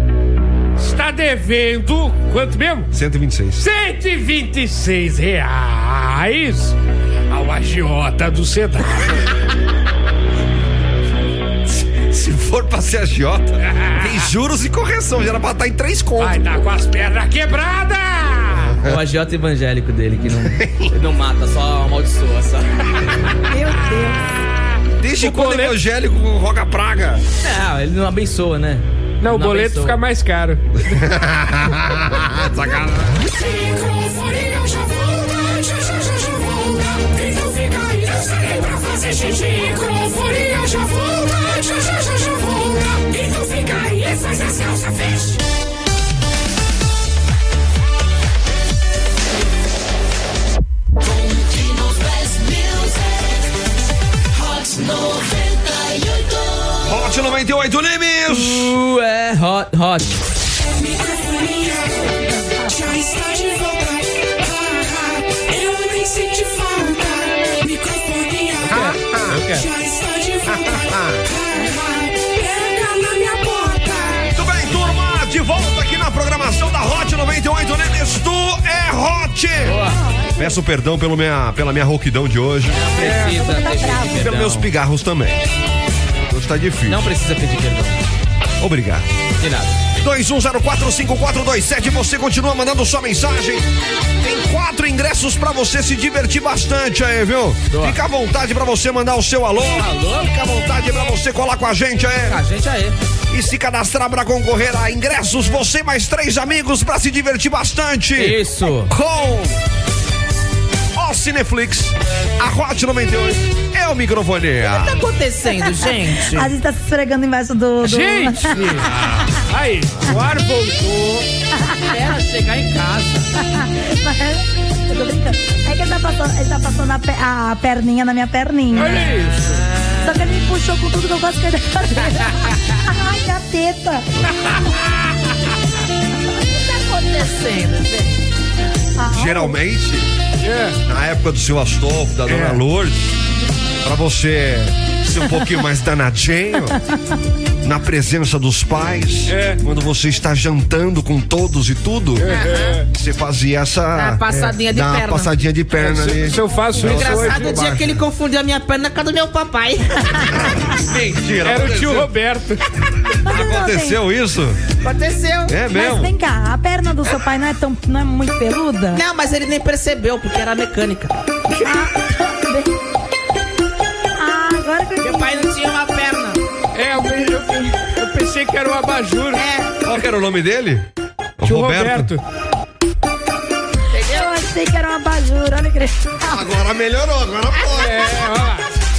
está devendo quanto mesmo? 126. 126 reais ao agiota do Senar. Se for pra ser agiota, tem juros e correção. Já era pra estar em três Vai contas. estar com as pernas quebradas. É O agiota evangélico dele que não, não mata, só amaldiçoa. Só. Meu Deus. Desde o quando boleto- evangélico roga praga? Não, ele não abençoa, né? Não, o boleto abençoa. fica mais caro. Ah, Sacanagem. Microfonia já volta, já já já já volta. Então fica aí, eu sarei pra fazer xixi. Microfonia já volta, já já já já volta. Então fica aí e faz as calças, fecha. Hot 98 Limes! Tu é hot, hot. Já está de volta. Eu nem senti falta. Microfonia. Já está de volta. Pega na minha porta. Muito bem, turma, de volta aqui na programação da Hot 98 Limes. Tu é Hot! Peço perdão pelo minha, pela minha rouquidão de hoje Precisa pedir e pelos meus perdão. pigarros também. Hoje tá difícil. Não precisa pedir perdão. Obrigado. De nada. 21045427, você continua mandando sua mensagem. Tem quatro ingressos pra você se divertir bastante aí, viu? Boa. Fica à vontade pra você mandar o seu alô. Alô? Fica à vontade pra você colar com a gente aí. A Ah, gente aí. E se cadastrar pra concorrer a ingressos, você e mais três amigos pra se divertir bastante. Isso. Com o Cineflix, a Hot 98, é o microfonia. O que tá acontecendo, gente? A gente tá se esfregando embaixo do. do... Gente! Aí, o ar voltou. Espera chegar em casa. Eu tô brincando. É que ele tá passando, ele tá passando a, pe- a perninha na minha perninha. Olha isso. Só que ele me puxou com tudo que eu gosto que é da cadeira. Ai, minha teta. O que tá acontecendo, gente? Geralmente, É. na época do seu Astolfo, da Dona É. Lourdes, pra você ser um pouquinho mais danadinho, na presença dos pais, É. quando você está jantando com todos e tudo, É, você fazia essa. Dá uma passadinha de dá uma perna. passadinha de perna Se, ali. se eu faço isso Engraçado o hoje, dia que ele confundiu a minha perna com a do meu papai. Mentira, era o tio aconteceu- Roberto. Aconteceu isso? Aconteceu. É Mas mesmo? vem cá, a perna do seu pai não é tão. não é muito peluda? Não, mas ele nem percebeu, porque era mecânica. Ah, agora que eu Meu pai não tinha uma perna. É, eu, eu- eu pensei que era um abajur. É, Qual que era o nome dele? Tio Roberto. Eu achei que era uma bajura, olha que Agora melhorou, agora pode. É, ó lá.